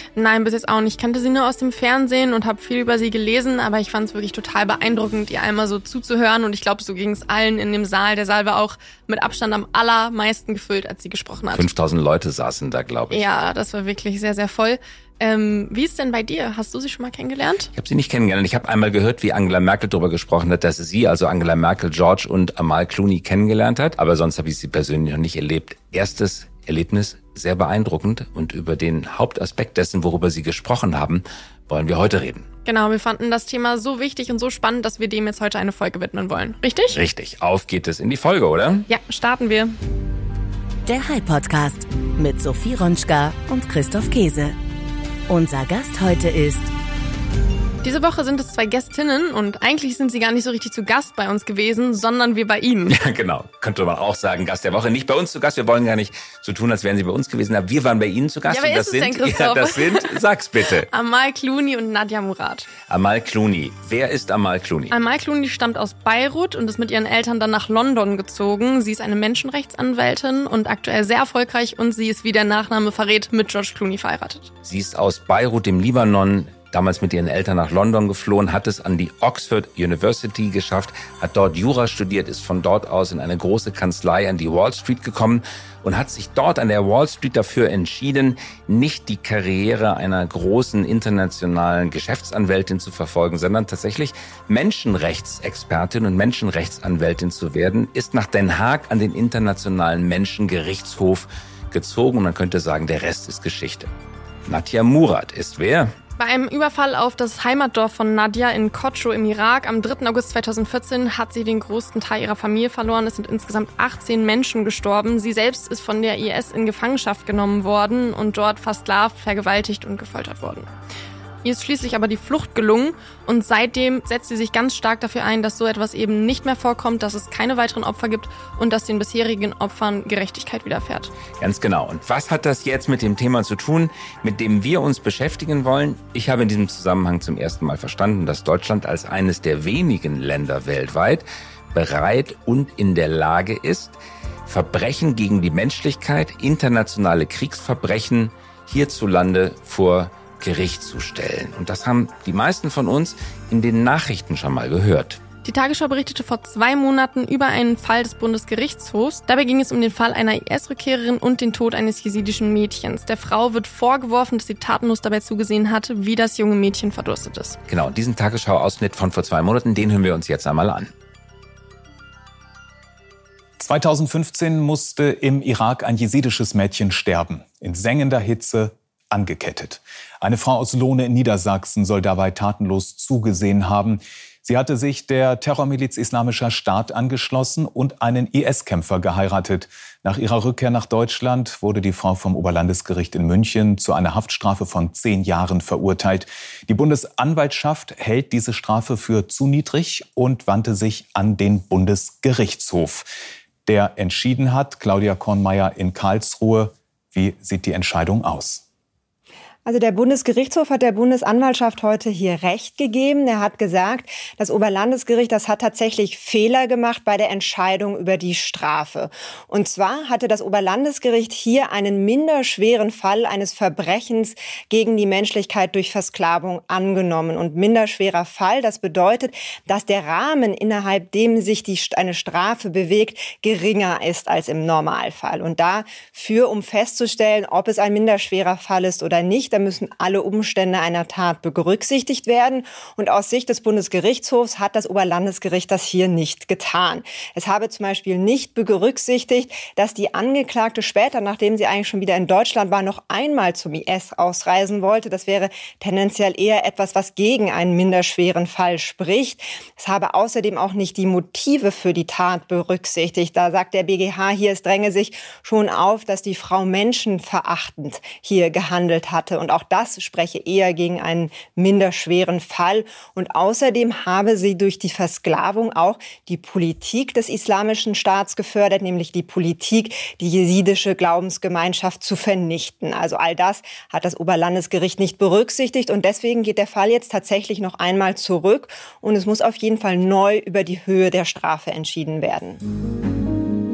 Nein, bis jetzt auch nicht. Ich kannte sie nur aus dem Fernsehen und habe viel über sie gelesen, aber ich fand es wirklich total beeindruckend, ihr einmal so zuzuhören. Und ich glaube, so ging es allen in dem Saal. Der Saal war auch mit Abstand am allermeisten gefüllt, als sie gesprochen hat. 5000 Leute saßen da, glaube ich. Ja, das war wirklich sehr, sehr voll. Ähm, wie ist denn bei dir? Hast du sie schon mal kennengelernt? Ich habe sie nicht kennengelernt. Ich habe einmal gehört, wie Angela Merkel darüber gesprochen hat, dass sie, also Angela Merkel, George und Amal Clooney kennengelernt hat. Aber sonst habe ich sie persönlich noch nicht erlebt. Erstes Erlebnis sehr beeindruckend und über den Hauptaspekt dessen, worüber Sie gesprochen haben, wollen wir heute reden. Genau, wir fanden das Thema so wichtig und so spannend, dass wir dem jetzt heute eine Folge widmen wollen. Richtig? Richtig. Auf geht es in die Folge, oder? Ja, starten wir. Der High Podcast mit Sophie Ronschka und Christoph Käse. Unser Gast heute ist diese Woche sind es zwei Gästinnen und eigentlich sind sie gar nicht so richtig zu Gast bei uns gewesen, sondern wir bei ihnen. Ja, genau. Könnte man auch sagen, Gast der Woche. Nicht bei uns zu Gast. Wir wollen gar nicht so tun, als wären sie bei uns gewesen. Aber wir waren bei ihnen zu Gast. Ja, wer und das ist es sind, denn, Christoph? Ja, das sind, sag's bitte. Amal Clooney und Nadja Murad. Amal Clooney. Wer ist Amal Clooney? Amal Clooney stammt aus Beirut und ist mit ihren Eltern dann nach London gezogen. Sie ist eine Menschenrechtsanwältin und aktuell sehr erfolgreich und sie ist, wie der Nachname verrät, mit George Clooney verheiratet. Sie ist aus Beirut im Libanon damals mit ihren Eltern nach London geflohen, hat es an die Oxford University geschafft, hat dort Jura studiert, ist von dort aus in eine große Kanzlei an die Wall Street gekommen und hat sich dort an der Wall Street dafür entschieden, nicht die Karriere einer großen internationalen Geschäftsanwältin zu verfolgen, sondern tatsächlich Menschenrechtsexpertin und Menschenrechtsanwältin zu werden, ist nach Den Haag an den Internationalen Menschengerichtshof gezogen und man könnte sagen, der Rest ist Geschichte. Nadja Murat ist wer? Bei einem Überfall auf das Heimatdorf von Nadia in Kocho im Irak am 3. August 2014 hat sie den größten Teil ihrer Familie verloren. Es sind insgesamt 18 Menschen gestorben. Sie selbst ist von der IS in Gefangenschaft genommen worden und dort versklavt, vergewaltigt und gefoltert worden. Ihr ist schließlich aber die Flucht gelungen und seitdem setzt sie sich ganz stark dafür ein, dass so etwas eben nicht mehr vorkommt, dass es keine weiteren Opfer gibt und dass den bisherigen Opfern Gerechtigkeit widerfährt. Ganz genau. Und was hat das jetzt mit dem Thema zu tun, mit dem wir uns beschäftigen wollen? Ich habe in diesem Zusammenhang zum ersten Mal verstanden, dass Deutschland als eines der wenigen Länder weltweit bereit und in der Lage ist, Verbrechen gegen die Menschlichkeit, internationale Kriegsverbrechen hierzulande vor Gericht zu stellen. Und das haben die meisten von uns in den Nachrichten schon mal gehört. Die Tagesschau berichtete vor zwei Monaten über einen Fall des Bundesgerichtshofs. Dabei ging es um den Fall einer IS-Rückkehrerin und den Tod eines jesidischen Mädchens. Der Frau wird vorgeworfen, dass sie tatenlos dabei zugesehen hatte, wie das junge Mädchen verdurstet ist. Genau, diesen Tagesschau-Ausschnitt von vor zwei Monaten, den hören wir uns jetzt einmal an. 2015 musste im Irak ein jesidisches Mädchen sterben. In sengender Hitze angekettet. Eine Frau aus Lohne in Niedersachsen soll dabei tatenlos zugesehen haben. Sie hatte sich der Terrormiliz Islamischer Staat angeschlossen und einen IS-Kämpfer geheiratet. Nach ihrer Rückkehr nach Deutschland wurde die Frau vom Oberlandesgericht in München zu einer Haftstrafe von zehn Jahren verurteilt. Die Bundesanwaltschaft hält diese Strafe für zu niedrig und wandte sich an den Bundesgerichtshof, der entschieden hat, Claudia Kornmeier in Karlsruhe. Wie sieht die Entscheidung aus? Also der Bundesgerichtshof hat der Bundesanwaltschaft heute hier Recht gegeben. Er hat gesagt, das Oberlandesgericht, das hat tatsächlich Fehler gemacht bei der Entscheidung über die Strafe. Und zwar hatte das Oberlandesgericht hier einen minderschweren Fall eines Verbrechens gegen die Menschlichkeit durch Versklavung angenommen. Und minderschwerer Fall, das bedeutet, dass der Rahmen, innerhalb dem sich die, eine Strafe bewegt, geringer ist als im Normalfall. Und dafür, um festzustellen, ob es ein minderschwerer Fall ist oder nicht, müssen alle Umstände einer Tat berücksichtigt werden. Und aus Sicht des Bundesgerichtshofs hat das Oberlandesgericht das hier nicht getan. Es habe zum Beispiel nicht berücksichtigt, dass die Angeklagte später, nachdem sie eigentlich schon wieder in Deutschland war, noch einmal zum IS ausreisen wollte. Das wäre tendenziell eher etwas, was gegen einen minderschweren Fall spricht. Es habe außerdem auch nicht die Motive für die Tat berücksichtigt. Da sagt der BGH hier, es dränge sich schon auf, dass die Frau menschenverachtend hier gehandelt hatte. Und auch das spreche eher gegen einen minderschweren Fall. Und außerdem habe sie durch die Versklavung auch die Politik des Islamischen Staats gefördert, nämlich die Politik, die jesidische Glaubensgemeinschaft zu vernichten. Also all das hat das Oberlandesgericht nicht berücksichtigt. Und deswegen geht der Fall jetzt tatsächlich noch einmal zurück. Und es muss auf jeden Fall neu über die Höhe der Strafe entschieden werden.